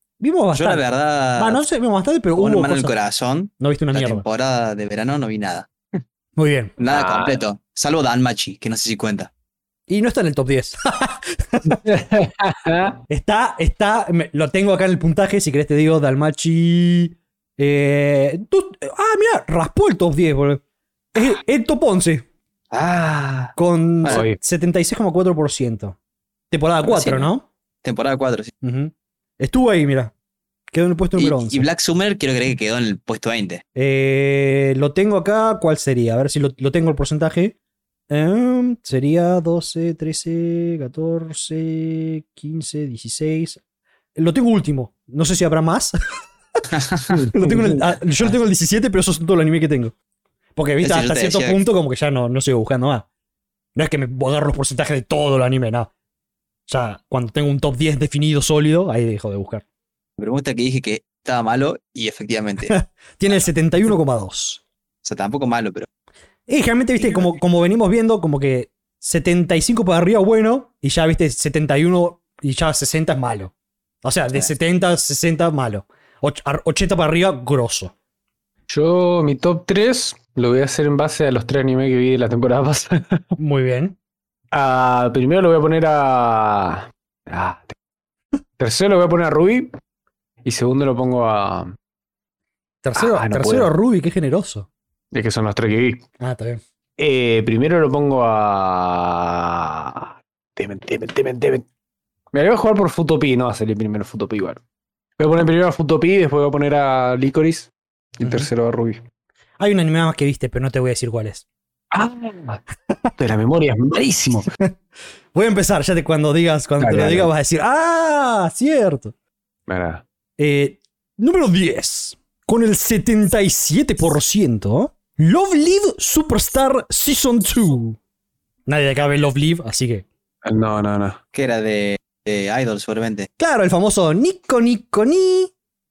Vimos bastante. Yo la verdad, Va, no sé, vimos bastante, pero con hubo una mano en el cosas. corazón, No viste una la mierda. temporada de verano no vi nada. Muy bien. Nada Ah. completo. Salvo Danmachi, que no sé si cuenta. Y no está en el top 10. está, está, me- lo tengo acá en el puntaje, si querés te digo, Dalmachi. eh, tú- ah, mira, raspó el top 10, boludo. Es el top 11, Ah. con Ah, se- oye. 76,4%. Temporada Recién. 4, ¿no? Temporada 4. sí. Ujú. Estuvo ahí, mira. Quedó en el puesto Y, número y 11. Black Summer quiero creer que quedó en el puesto 20. Eh, lo tengo acá, ¿cuál sería? A ver si lo, lo tengo el porcentaje. Em, sería 12, 13, 14, 15, 16. Lo tengo último. No sé si habrá más. Lo tengo en el- ah, yo lo tengo en el 17, pero eso es todo el anime que tengo. Porque, viste, Sí, yo hasta te cierto decía que- punto como que ya no, no sigo buscando más. No es que me agarro los porcentajes de todo el anime, no. O sea, cuando tengo un top 10 definido sólido, ahí dejo de buscar. Me pregunta que dije que estaba malo y efectivamente. Tiene el 71,2. O sea, tampoco malo, pero. Y generalmente, viste, como, como venimos viendo, como que 75 para arriba es bueno y ya, viste, 71 y ya 60 es malo. O sea, de Sí. 70 a 60 es malo. Och- ar- 80 para arriba, grosso. Yo, mi top 3 lo voy a hacer en base a los tres animes que vi de la temporada pasada. Muy bien. Ah, primero lo voy a poner a. ah, te- tercero lo voy a poner a Ruby. Y segundo lo pongo a. Tercero, Ah, no tercero puedo. Ruby, qué generoso. Es que son los tres que vi. Ah, está bien. Eh, primero lo pongo a. Temen, temen, temen, temen. Me voy a jugar por Futopi, no va a salir primero Futopi igual. Voy a poner primero a Futopi, después voy a poner a Licorice y Ujú. tercero a Ruby. Hay un anime más que viste, pero no te voy a decir cuál es. ¡Ah! De la memoria es malísimo. Voy a empezar, ya te, cuando digas, cuando te Dale, lo dale. diga vas a decir, ¡ah! Cierto. Nada. Eh, número 10. con el 77%, Love Live Superstar Season 2. Nadie de acá ve Love Live, así que. No, no, no. que era de, de Idol, seguramente. Claro, el famoso Nico Nico Ni,